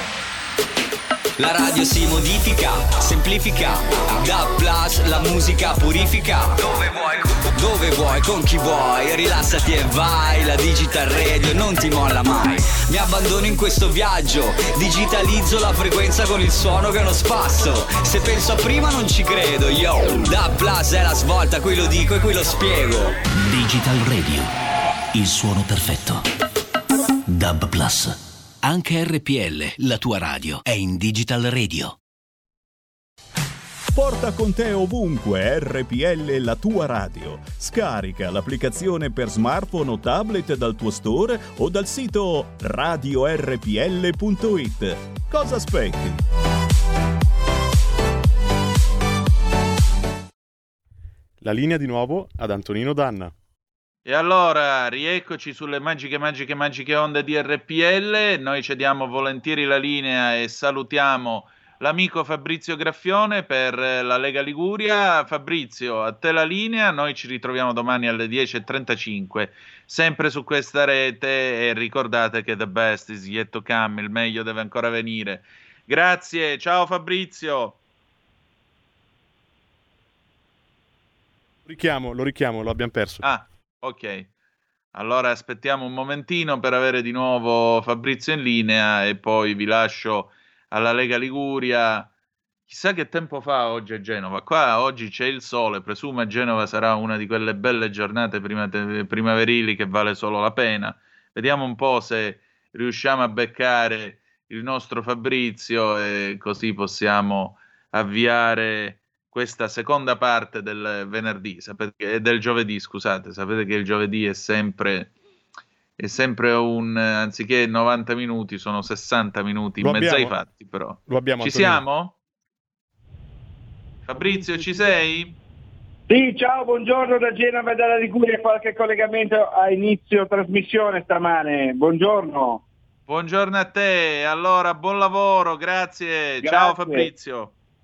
La radio si modifica, semplifica, da plus la musica purifica. Dove vuoi, dove vuoi, con chi vuoi, rilassati e vai. La digital radio non ti molla mai. Mi abbandono in questo viaggio, digitalizzo la frequenza con il suono che è uno spasso. Se penso a prima non ci credo, yo. Da plus è la svolta, qui lo dico e qui lo spiego. Digital Radio, il suono perfetto. Dub Plus. Anche RPL, la tua radio, è in Digital Radio. Porta con te ovunque RPL la tua radio. Scarica l'applicazione per smartphone o tablet dal tuo store o dal sito radiorpl.it. Cosa aspetti? La linea di nuovo ad Antonino Danna. E allora, rieccoci sulle magiche, magiche, magiche onde di RPL. Noi cediamo volentieri la linea e salutiamo l'amico Fabrizio Graffione per la Lega Liguria. Fabrizio, a te la linea. Noi ci ritroviamo domani alle 10.35, sempre su questa rete. E ricordate che the best is yet to come, il meglio deve ancora venire. Grazie, ciao Fabrizio. Richiamo, lo richiamo, lo abbiamo perso. Ah, ok. Allora aspettiamo un momentino per avere di nuovo Fabrizio in linea e poi vi lascio alla Lega Liguria. Chissà che tempo fa oggi a Genova. Qua oggi c'è il sole, presumo a Genova sarà una di quelle belle giornate primaverili che vale solo la pena. Vediamo un po' se riusciamo a beccare il nostro Fabrizio e così possiamo avviare questa seconda parte del venerdì, sapete del giovedì, scusate, sapete che il giovedì è sempre è sempre un anziché 90 minuti, sono 60 minuti in mezzo ai fatti, però. Lo abbiamo, Ci siamo? Fabrizio, ci sei? Sì, ciao, buongiorno da Genova e dalla Liguria, qualche collegamento a inizio trasmissione stamane. Buongiorno. Buongiorno a te, allora buon lavoro, grazie. Ciao Grazie. Fabrizio.